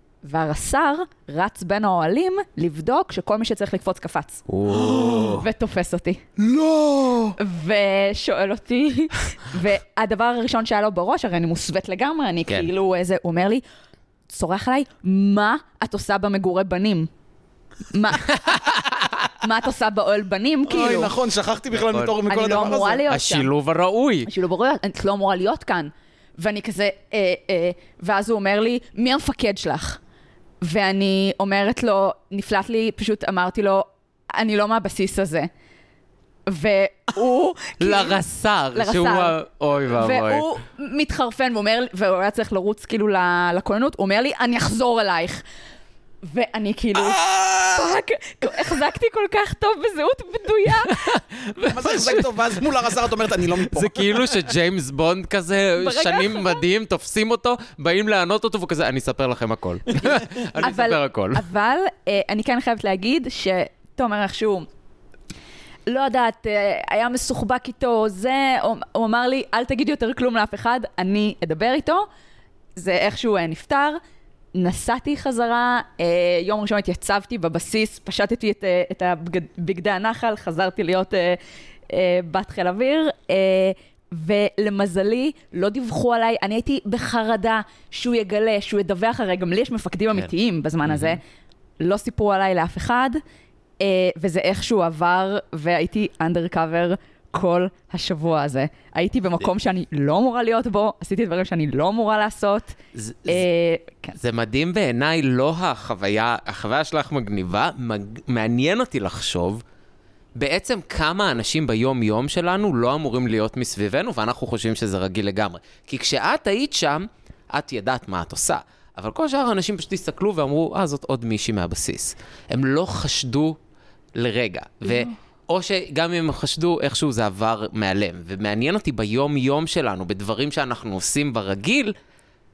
והרס"ר רץ בין האוהלים לבדוק שכל מי שצריך לקפוץ קפץ, ותופס אותי. לא! ושואל אותי, והדבר הראשון שהיה לו בראש, הרי אני מוסווית לגמרי, אני כן. כאילו איזה, הוא אומר לי, צורח עליי, מה את עושה במגורי בנים? מה, מה את עושה באוהל בנים, כאילו? אוי, נכון, שכחתי בכלל נכון. מכל הדבר אני הזה. לא אמורה להיות שם. השילוב הראוי. כאילו, ברור, את לא אמורה להיות כאן. ואני כזה, אה, אה, ואז הוא אומר לי, מי המפקד שלך? ואני אומרת לו, נפלט לי, פשוט אמרתי לו, אני לא מהבסיס הזה. כאילו- והוא... לרס"ר, לרס"ר. שהוא ה... אוי ואבוי. והוא מתחרפן ואומר, והוא היה צריך לרוץ כאילו ל- לכוננות, הוא אומר לי, אני אחזור אלייך. ואני כאילו, אה! אה! פאק, החזקתי כל כך טוב בזהות בדויה. מה זה החזק טוב? ואז מול הרזרת אומרת, אני לא מפה. זה כאילו שג'יימס בונד כזה, ברגע שנים האחרון. מדהים, תופסים אותו, באים לענות אותו, והוא כזה, אני אספר לכם הכל. אני אספר הכל. אבל אה, אני כן חייבת להגיד שתומר איכשהו, לא יודעת, אה, היה מסוחבק איתו, זה, הוא- הוא אמר לי, אל תגיד יותר כלום לאף אחד, אני אדבר איתו. זה איכשהו אה, נפתר. נסעתי חזרה, אה, יום ראשון התייצבתי בבסיס, פשטתי את, אה, את הבגד- בגדי הנחל, חזרתי להיות אה, אה, בת חיל אוויר, אה, ולמזלי לא דיווחו עליי, אני הייתי בחרדה שהוא יגלה, שהוא ידווח, הרי גם לי יש מפקדים אמיתיים בזמן הזה, לא סיפרו עליי לאף אחד, אה, וזה איכשהו עבר, והייתי אנדרקאבר. כל השבוע הזה. הייתי במקום שאני לא אמורה להיות בו, עשיתי דברים שאני לא אמורה לעשות. זה- אה, כן. זה מדהים בעיניי, לא החוויה, החוויה שלך מגניבה, מג... מעניין אותי לחשוב בעצם כמה אנשים ביום-יום שלנו לא אמורים להיות מסביבנו, ואנחנו חושבים שזה רגיל לגמרי. כי כשאת היית שם, את ידעת מה את עושה. אבל כל שאר האנשים פשוט הסתכלו ואמרו, אה, זאת עוד מישהי מהבסיס. הם לא חשדו לרגע. Mm. ו... או שגם אם הם חשדו, איכשהו זה עבר מהלם. ומעניין אותי ביום-יום שלנו, בדברים שאנחנו עושים ברגיל,